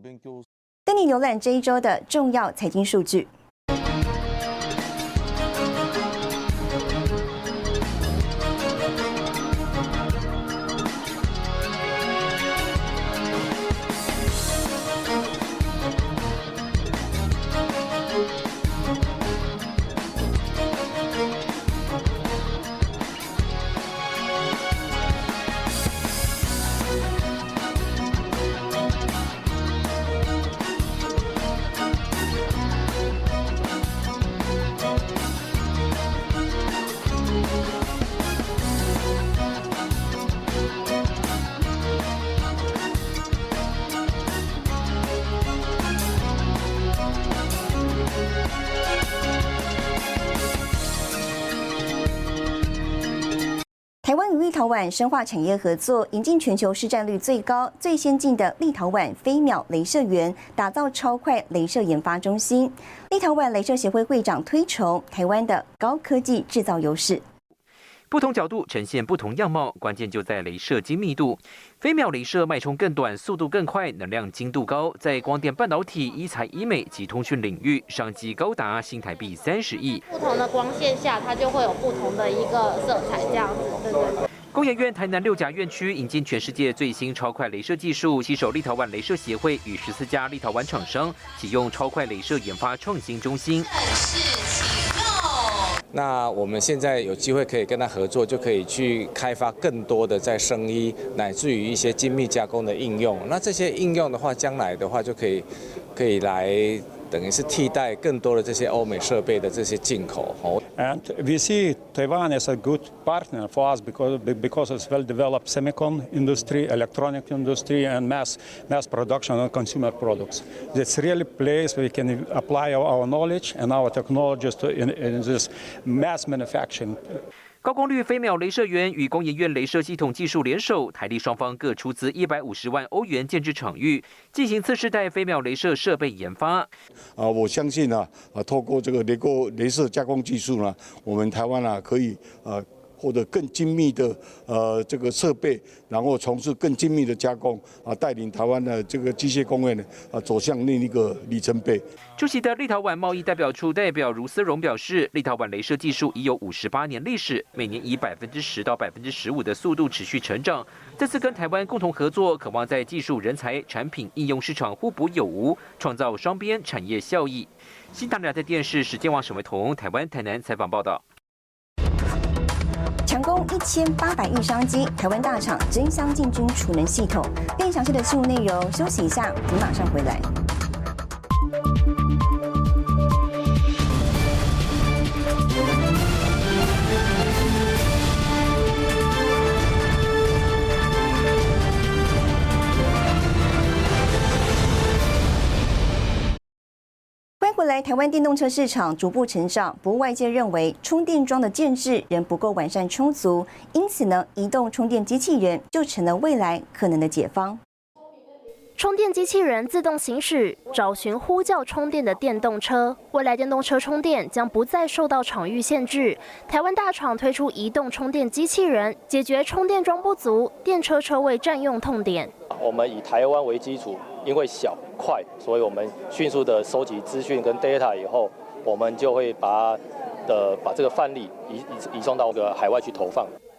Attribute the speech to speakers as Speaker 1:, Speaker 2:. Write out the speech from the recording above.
Speaker 1: 跟你浏览这一周的重要财经数据。陶宛深化产业合作，引进全球市占率最高、最先进的立陶宛飞秒镭射源，打造超快镭射研发中心。立陶宛镭射协会会长推崇台湾的高科技制造优势。
Speaker 2: 不同角度呈现不同样貌，关键就在镭射精密度。飞秒镭射脉冲更短，速度更快，能量精度高，在光电半导体、医材医美及通讯领域，商机高达新台币三十亿。
Speaker 3: 不同的光线下，它就会有不同的一个色彩，这样子，对对对。
Speaker 2: 工研院台南六甲院区引进全世界最新超快镭射技术，携手立陶宛镭射协会与十四家立陶宛厂商，启用超快镭射研发创新中心。
Speaker 4: 那我们现在有机会可以跟他合作，就可以去开发更多的在生医乃至于一些精密加工的应用。那这些应用的话，将来的话就可以可以来。
Speaker 5: And we see Taiwan as a good partner for us because because it's well developed semicon industry, electronic industry, and mass mass production of consumer products. It's really place where we can apply our knowledge and our technologies to in, in this mass manufacturing.
Speaker 2: 高功率飞秒镭射源与工研院镭射系统技术联手，台立双方各出资一百五十万欧元建制场域，进行次世代飞秒镭射设备研发。
Speaker 6: 啊，我相信呢，啊，透过这个雷过镭射加工技术呢，我们台湾啊可以啊。获得更精密的呃这个设备，然后从事更精密的加工啊，带领台湾的这个机械工业呢啊走向另一个里程碑。
Speaker 2: 出席的立陶宛贸易代表处代表卢思荣表示，立陶宛镭射技术已有五十八年历史，每年以百分之十到百分之十五的速度持续成长。这次跟台湾共同合作，渴望在技术、人才、产品、应用市场互补有无，创造双边产业效益。新唐人在电视史建网沈维彤台湾台南采访报道。
Speaker 1: 强攻一千八百亿商机，台湾大厂争相进军储能系统。更详细的新闻内容，休息一下，我们马上回来。未来台湾电动车市场逐步成长，不过外界认为充电桩的建制仍不够完善充足，因此呢，移动充电机器人就成了未来可能的解方。
Speaker 7: 充电机器人自动行驶，找寻呼叫充电的电动车。未来电动车充电将不再受到场域限制。台湾大厂推出移动充电机器人，解决充电桩不足、电车车位占用痛点。
Speaker 8: 我们以台湾为基础。因为小快，所以我们迅速的收集资讯跟 data 以后，我们就会把的把这个范例移移移送到个海外去投放。